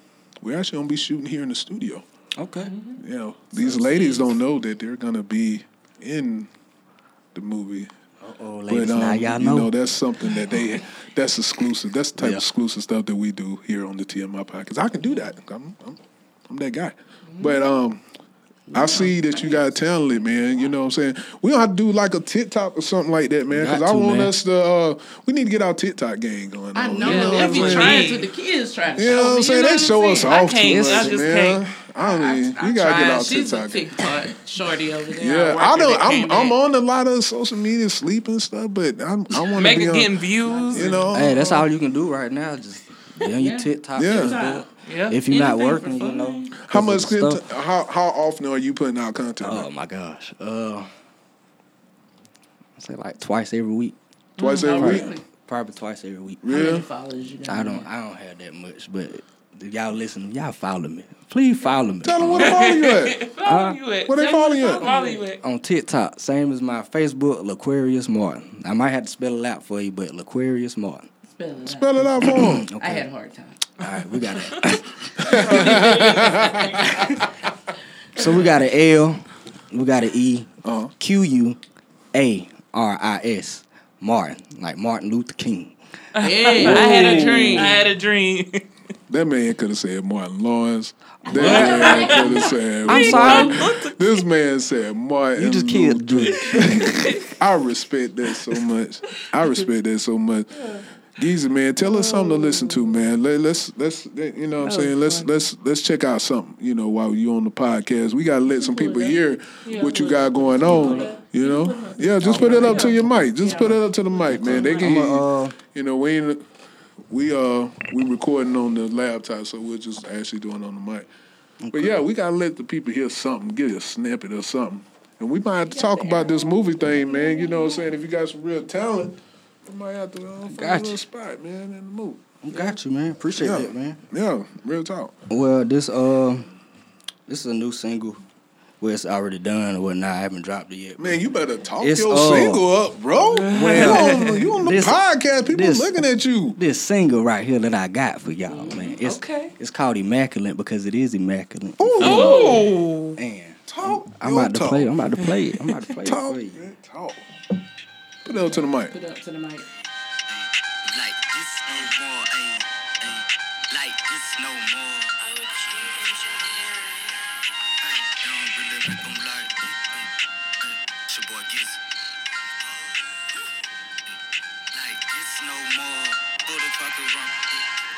we're actually gonna be shooting here in the studio. Okay. You know, these ladies don't know that they're gonna be in the movie. Oh, ladies, But um, now y'all know. you know. know that's something that they that's exclusive. That's the type Yeah. of exclusive stuff that we do here on the TMI podcast. I can do that. I'm I'm, I'm that guy. But um I see that you got talented, man. You know what I'm saying? We don't have to do like a TikTok or something like that, man. Because I to, want man. us to. Uh, we need to get our TikTok game going. I on, know, You know Yeah, they be that's saying? what trying to. The kids trying to. You know what I'm saying? They show us off too can't- much, I just man. can't. I mean, I we gotta tried. get our She's TikTok. a. TikTok shorty over there. Yeah, worker I don't. I'm I'm on a lot of social media, sleep and stuff, but I'm, I want to Make be it on. getting views. You know, Hey, that's all you can do right now. Just be on your Yeah. TikTok. Yeah. Facebook. Yeah. If you're not working, you know. how 'cause much? of the how how often are you putting out content? Oh my gosh. Uh, I say like twice every week. Twice Oh, every really? week. Probably twice every week. How many Yeah. followers you got? I don't. I don't have that much, but y'all listen, y'all follow me. Please follow me. Tell them where to follow you at. Follow you at. Where they follow you at? to Follow you at. On TikTok, same as my Facebook, Laquarius Martin. I might have to spell it out for you, but Laquarius Martin. Spell it out. Spell it out for them. I had a hard time. All right, we got it. so we got an L, we got an E, Uh-huh. Q U A R I S, Martin, like Martin Luther King. Hey, I had a dream. I had a dream. That man could have said Martin Lawrence. That man could have said. I'm sorry, This man said Martin. you just killed the Luther. dream. I respect that so much. I respect that so much. Gizzy, man, tell us something to listen to, man. Let, let's let's you know what I'm saying. Let's let's let's check out something. You know, while you on the podcast, we gotta let some people hear what you got going on. You know, yeah, just put it up to your mic. Just put it up to the mic, man. They can, uh, you know, we ain't, we uh we recording on the laptop, so we're just actually doing it on the mic. But yeah, we gotta let the people hear something, get a snippet or something. And we might have to talk about this movie thing, man. You know what I'm saying? If you got some real talent, might have to uh, a Got little you. spot, man, in the movie. Got you, man. Appreciate Yeah. that, man. Yeah, real talk. Well, this uh, this is a new single. Well, it's already done or whatnot. I haven't dropped it yet. Man, you better talk It's, your uh, single up, bro. Well, you on, you on the this- podcast, people this- looking at you. This single right here that I got for y'all, man. It's Okay. it's called Immaculate because it is immaculate. Oh. Man, Talk. I'm your about to talk. play. I'm about to play it. I'm about to play it Talk. for you. Talk. Put it up to the mic. Put it up to the mic. Like this no more, ayy, ayy. Like this no more. Ayy, they don't really make 'em like, ayy, ayy, ayy. It's your boy Gizzy. Like this no more. Put the fuck around.